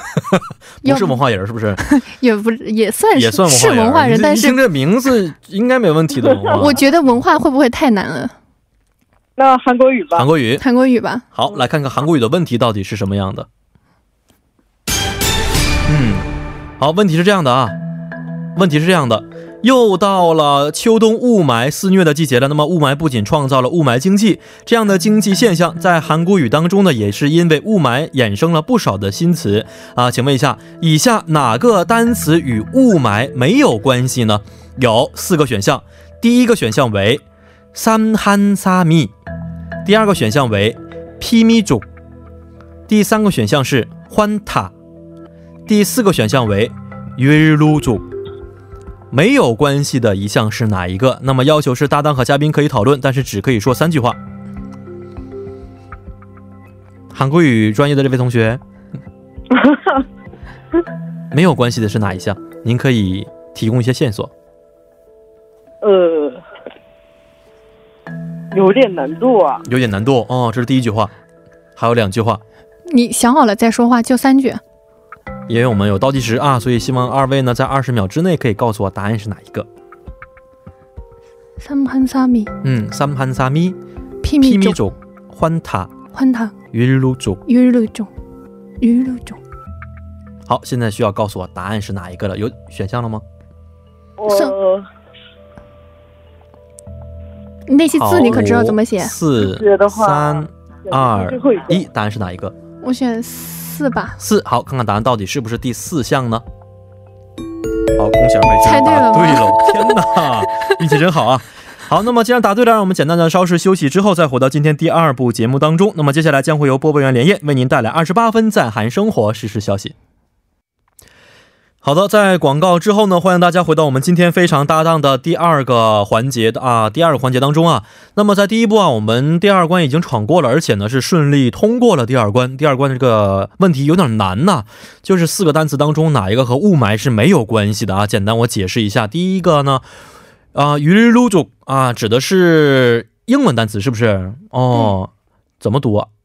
不是文化人是不是？也不也算是也算文化是人，文化人，你这但一是听这名字应该没问题的啊文化。 我觉得文化会不会太难了？那韩国语吧韩。国语韩国语吧，好，来看看韩国语的问题到底是什么样的。嗯，好，问题是这样的啊，问题是这样的，又到了秋冬雾霾肆虐的季节了。那么雾霾不仅创造了雾霾经济，这样的经济现象在韩国语当中呢，也是因为雾霾衍生了不少的新词啊。请问一下，以下哪个单词与雾霾没有关系呢？有四个选项，第一个选项为三憨沙密，第二个选项为피미족，第三个选项是欢塔，第四个选项为约鲁族。没有关系的一项是哪一个？那么要求是搭档和嘉宾可以讨论，但是只可以说三句话。韩国语专业的这位同 学，没有关系的是哪一项？您可以提供一些线索。呃，有点难度啊。有点难度哦，这是第一句话，还有两句话，你想好了再说话，就三句。因为我们有倒计时啊，所以希望二位呢在二十秒之内可以告诉我答案是哪一个。三盘三米， 음, 삼한삼이 피미족, 피미족, 환타, 환타, 율루족. 율루족, 율루족.好，现在需要告诉我答案是哪一个了？有选项了吗？我那些好哦字你可知道怎么写五？四字的话三二最后一个一，答案是哪一个？我选四吧。四。好，看看答案到底是不是第四项呢？好，恭喜二位，猜真的对答了吗对了！天哪，运气真好啊！ 好，那么既然答对了，让我们简单的稍事休息之后，再回到今天第二部节目当中。那么接下来将会由播报员连夜为您带来二十八分在韩生活实时消息。好的，在广告之后呢，欢迎大家回到我们今天非常搭档的第二个环节的啊，第二个环节当中啊。那么在第一步啊，我们第二关已经闯过了，而且呢是顺利通过了第二关。第二关的这个问题有点难呐、就是四个单词当中哪一个和雾霾是没有关系的啊？简单我解释一下，第一个呢，啊、u r u j 啊，指的是英文单词是不是？嗯哦，怎么读啊？